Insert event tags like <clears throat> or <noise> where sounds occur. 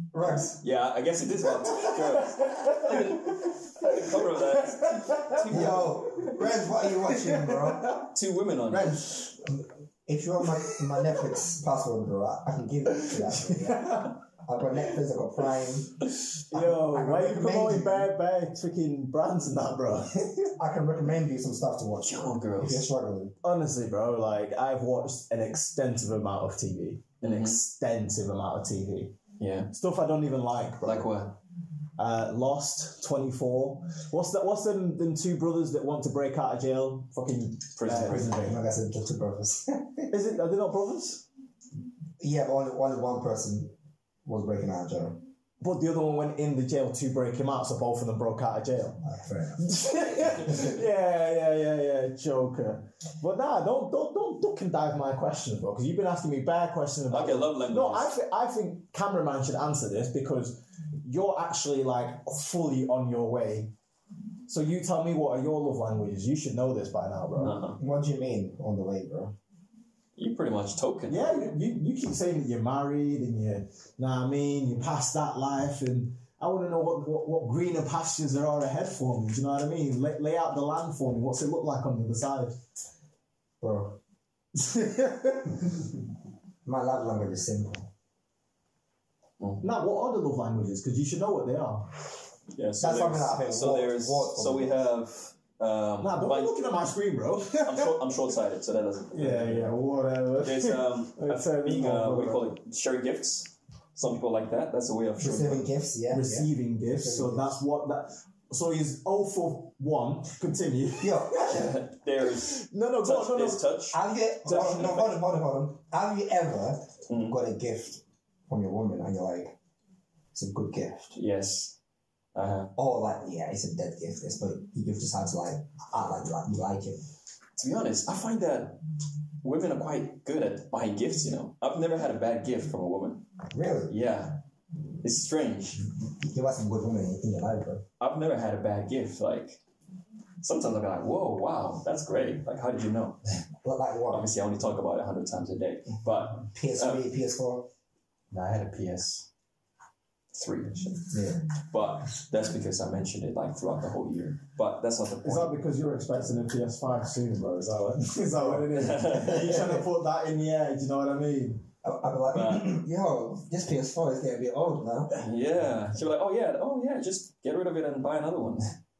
Rags. Yeah, I guess it is about girls. the cover of that. Two, Yo, Rags, what are you watching, bro? two women on it. Rags, if you want my, my Netflix password, bro, I, I can give it to you. actually, yeah. I've got Netflix, I've got Prime. I can- Yo, I can why you recommend promoting you- bare, bare freaking brands and that, bro? <laughs> I can recommend you some stuff to watch. Gilmore Girls. If you're struggling. Honestly, bro, like, I've watched an extensive amount of TV. An extensive amount of TV. Yeah. Stuff I don't even like, bro. Like what? Uh, Lost, 24. What's that? What's them, them two brothers that want to break out of jail? Fucking Prison uh, break. prison break. Like I said, just two brothers. <laughs> Is it? Are they not brothers? yeah, but only, only one person was breaking out of jail. But the other one went in the jail to break him out, so both of them broke out of jail. <laughs> Like, fair enough. yeah, yeah, yeah, yeah, Joker. But nah, don't don't don't duck and dive my questions, bro, because you've been asking me bad questions about. Okay, love languages. No, I think I think cameraman should answer this because you're actually like fully on your way. So you tell me what are your love languages? You should know this by now, bro. Uh-huh. What do you mean on the way, bro? You pretty much token. Yeah, you, you, you keep saying that you're married and you, know what I mean, you passed that life, and I want to know what, what, what greener pastures there are ahead for me. Do you know what I mean? Lay, lay out the land for me. What's it look like on the other side? <laughs> Bro, my love language is simple. now, what are the love languages? Because you should know what they are. Yeah, so That's there's- something that I think So what- there's. what- so we have. Um, Nah, don't be bind- looking at my screen, bro. <laughs> I'm, short, I'm short-sighted, so that doesn't. yeah, yeah, whatever. There's um, <laughs> It's a- being uh, what do you call it? Share gifts. Some people like that. That's a way of showing. Receiving gifts, yeah. yeah. Receiving gifts. So that's what that. So he's 0 for 1. Continue. Yo, actually, <laughs> There's <laughs> No, no, go on, touch. no, no. There's touch. have you, hold on, no, hold on, hold on, hold on. Have you ever got a gift from your woman and you're like, it's a good gift? Yes. Uh huh. Or like, yeah, it's a dead gift, it's, but you've decided to like, I like, like, you like it. to be honest, I find that women are quite good at buying gifts, you know. I've never had a bad gift from a woman. Really? Yeah. It's strange. You have some good women in, in your life, bro. I've never had a bad gift. Like, sometimes I'll be like, whoa, wow, that's great. Like, how did you know? Like, like what? Obviously, I only talk about it 100 times a day. But PS3, PS4? no, I had a PS3 and shit. Yeah. But that's because I mentioned it like throughout the whole year. But that's not the Is point. that because you're expecting a PS5 soon, bro? Is that what, <laughs> is that what it is? Are you trying to put that in the air? Do you know what I mean? I'd be like, <clears throat> But- yo, this PS4 is getting a bit old now. <laughs> Yeah. She'll be like, oh, yeah, oh, yeah, just get rid of it and buy another one. <laughs>